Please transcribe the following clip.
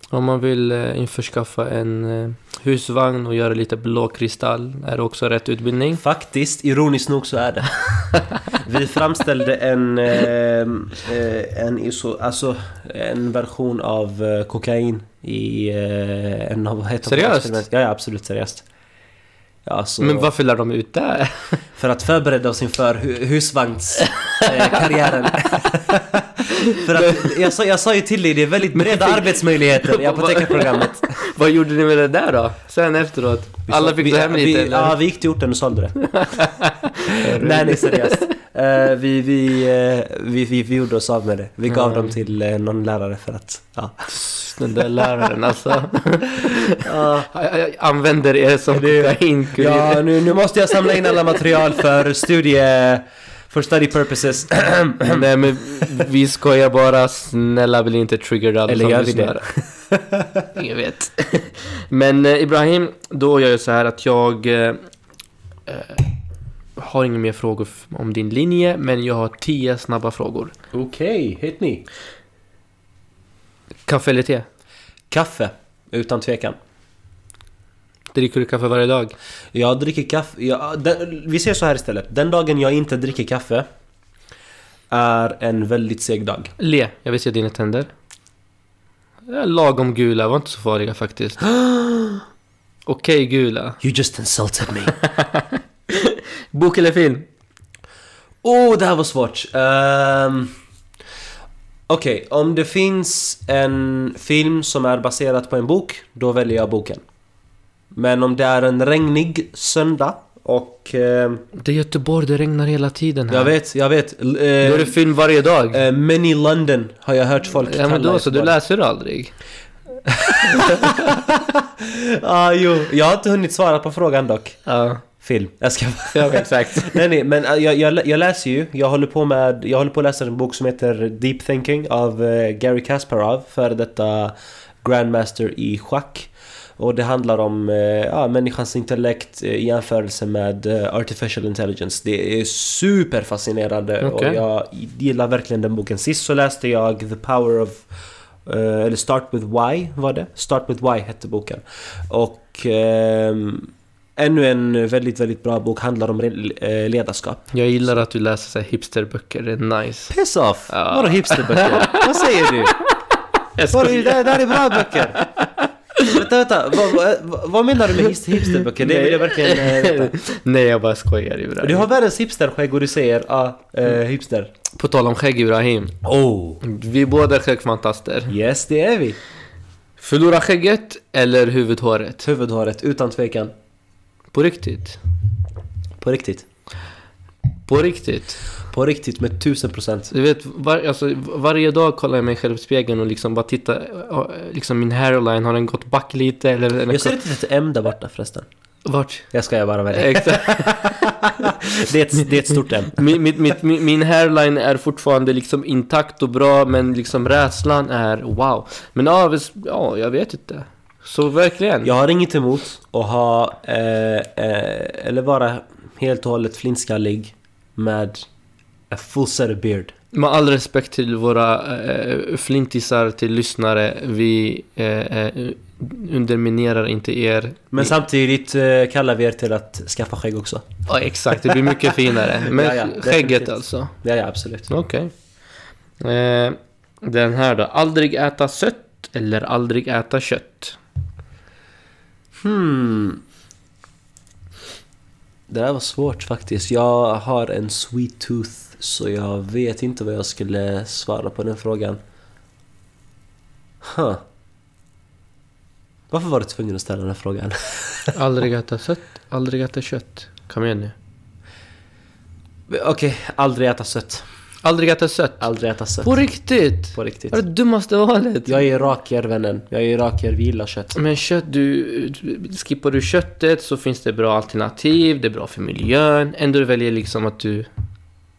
Om man vill eh, införskaffa en eh, husvagn och göra lite blåkristall, är det också rätt utbildning? Faktiskt, ironiskt nog så är det. Vi framställde en, eh, eh, en, iso, alltså, en version av eh, kokain i eh, en av... ett av våra Seriöst? experiment. Ja, ja, absolut seriöst. Ja, alltså, Men varför lär de ut det? För att förbereda oss inför hu- husvagnskarriären. Eh, karriären. För att jag sa, jag sa ju till dig, det är väldigt breda arbetsmöjligheter i apotekarprogrammet. Vad gjorde ni med det där då? Sen efteråt? Alla fick gå hem vi, lite eller? Ja, vi gick till orten och sålde det. nej, nej seriöst. Eh, vi, vi, eh, vi, vi, vi gjorde oss av med det. Vi gav Mm. dem till eh, någon lärare för att... Ja. Den där läraren alltså. Jag- jag Använder er som Det- kokainkurir. Ja, nu, nu måste jag samla in alla material för studie... För study purposes. Nej men vi skojar bara, snälla bli inte triggered alla Eller som gör vi lyssnar. Ingen vet. Men eh, Ibrahim, då gör jag så här att jag eh, eh, har inga mer frågor f- om din linje, men jag har tio snabba frågor. Okej, hit ni. Kaffe eller te? Kaffe, utan tvekan. Dricker du kaffe varje dag? Jag dricker kaffe... Jag, den, vi ser så här istället. Den dagen jag inte dricker kaffe är en väldigt seg dag. Le, jag vill se dina tänder. Ja, Lagom gula, var inte så farliga faktiskt. Okej gula. You just insulted me. Bok eller film? Åh, Oh, det här var svårt. Ehm, Okej, om det finns en film som är baserad på en bok, då väljer jag boken. Men om det är en regnig söndag och... ehm, Det är Göteborg, det regnar hela tiden här. jag vet, jag vet. L- Då eh, är det film varje dag. eh, Mini London har jag hört folk Ja men då så, du Göteborg. läser aldrig? ah, jo. Jag har inte hunnit svara på frågan dock. Ja, Film. Jag ska ja exakt. Nej, nej, men eh, jag, jag, lä- jag läser ju. Jag håller på med, jag håller på att läsa en bok som heter Deep Thinking av eh, Gary Kasparov, före detta grandmaster i schack. Och det handlar om eh, ja, människans intellekt eh, i jämförelse med eh, artificial intelligence. Det är superfascinerande Okej. och jag gillar verkligen den boken. Sist så läste jag The Power of eh, eller Start with Why var det. Start with Why hette boken. Och ehm, ännu en eh, väldigt, väldigt bra bok handlar om re- eh, ledarskap. Jag gillar att du läser så här hipsterböcker, det är nice. Piss off! Ja. Vadå hipsterböcker? Vad säger du? Jag Vadå, det, här- det här är bra böcker! Vänta, vänta. Vad, vad, vad- vad menar du med his- hipsterböcker? Det vill jag verkligen eh, veta. Nej jag bara skojar Ibrahim. Du har världens hipsterskägg och du säger ja, eh, hipster. På tal om skägg Ibrahim. Oh! Vi är båda skäggfantaster. Yes, det är vi. Förlora skägget eller huvudhåret? Huvudhåret, utan tvekan. På riktigt? På riktigt. På riktigt? På riktigt med tusen procent. Du vet, var, alltså, varje dag kollar jag mig själv i spegeln och liksom bara tittar. ja, Liksom min hairline, har den gått back lite eller? eller Jag ser ett litet M där borta förresten. Vart? Jag skojar bara med dig. Exakt. Det är ett, det är ett stort M. Min, mitt- mitt- min, min hairline är fortfarande liksom intakt och bra men liksom rädslan är wow. Men ja, vis- ja jag vet inte. Så verkligen. Jag har inget emot att ha, eh, eh, eller vara helt och hållet flintskallig med a full set of beard. Med all respekt till våra eh, flintisar, till lyssnare. Vi eh, eh, underminerar inte er. Men samtidigt eh, kallar vi er till att skaffa skägg också. Ja, exakt, det blir mycket finare. Men Ja, ja, skägget definitivt. alltså. Ja, ja absolut. Okej. Eh, den här då. Aldrig äta sött eller aldrig äta kött? Hmm. Det där var svårt faktiskt. Jag har en sweet tooth så jag vet inte vad jag skulle svara på den frågan. Huh. Varför var du tvungen att ställa den här frågan? Aldrig äta sött, aldrig äta kött. Kom igen nu. Okej, aldrig äta sött. Aldrig äta sött? Aldrig äta sött. På riktigt? På riktigt. Det är det dummaste valet. Jag är irakier vännen. Jag är irakier, vi gillar kött. Men kött, du, skippar du köttet så finns det bra alternativ, det är bra för miljön. Ändå du väljer liksom att du...